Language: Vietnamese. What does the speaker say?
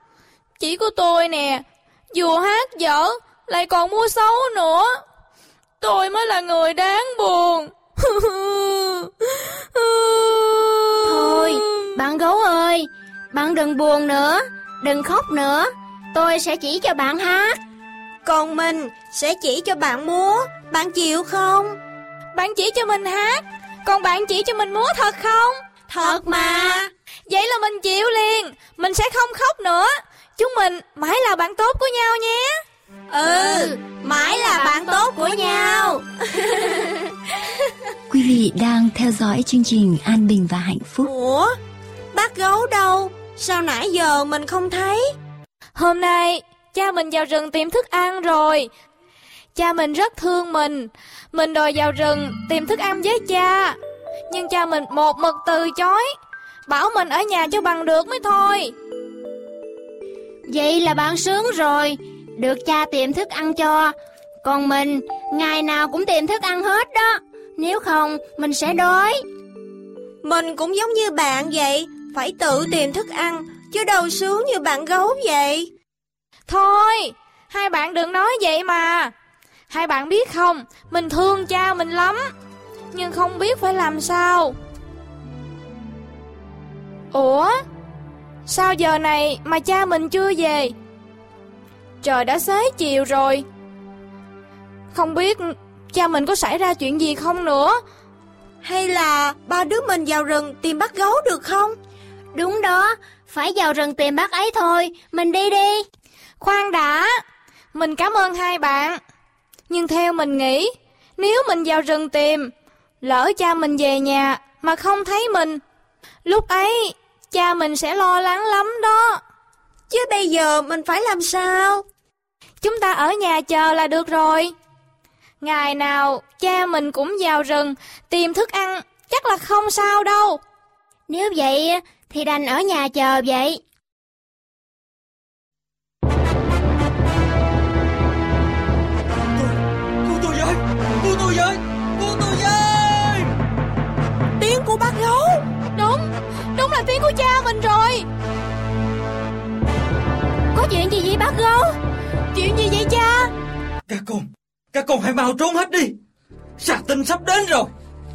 Chỉ có tôi nè, vừa hát dở, lại còn múa xấu nữa. Tôi mới là người đáng buồn. Thôi bạn gấu ơi Bạn đừng buồn nữa Đừng khóc nữa Tôi sẽ chỉ cho bạn hát Còn mình sẽ chỉ cho bạn múa Bạn chịu không? Bạn chỉ cho mình hát, còn bạn chỉ cho mình múa thật không? Thật mà Vậy là mình chịu liền, mình sẽ không khóc nữa. Chúng mình mãi là bạn tốt của nhau nhé. Ừ, mãi là bạn tốt của nhau Quý vị đang theo dõi chương trình An Bình và Hạnh Phúc. Ủa, bác gấu đâu? Sao nãy giờ mình không thấy? Hôm nay, cha mình vào rừng tìm thức ăn rồi. Cha mình rất thương mình. Mình đòi vào rừng tìm thức ăn với cha. Nhưng cha mình một mực từ chối. Bảo mình ở nhà cho bằng được mới thôi. Vậy là bạn sướng rồi Được cha tìm thức ăn cho Còn mình Ngày nào cũng tìm thức ăn hết đó Nếu không mình sẽ đói Mình cũng giống như bạn vậy Phải tự tìm thức ăn Chứ đâu sướng như bạn gấu vậy Thôi, hai bạn đừng nói vậy mà. Hai bạn biết không, mình thương cha mình lắm. Nhưng không biết phải làm sao. Ủa? Sao giờ này mà cha mình chưa về? Trời đã xế chiều rồi. Không biết cha mình có xảy ra chuyện gì không nữa. Hay là ba đứa mình vào rừng tìm bắt gấu được không? Đúng đó Phải vào rừng tìm bác ấy thôi Mình đi đi Khoan đã, mình cảm ơn hai bạn. Nhưng theo mình nghĩ, nếu mình vào rừng tìm, lỡ cha mình về nhà mà không thấy mình, lúc ấy cha mình sẽ lo lắng lắm đó. Chứ bây giờ mình phải làm sao? Chúng ta ở nhà chờ là được rồi. Ngày nào cha mình cũng vào rừng tìm thức ăn, chắc là không sao đâu. Nếu vậy thì đành ở nhà chờ vậy tiếng của cha mình rồi. Có chuyện gì vậy, bác gấu? Chuyện gì vậy, cha? Các con Các con hãy mau trốn hết đi. Sạc tinh sắp đến rồi.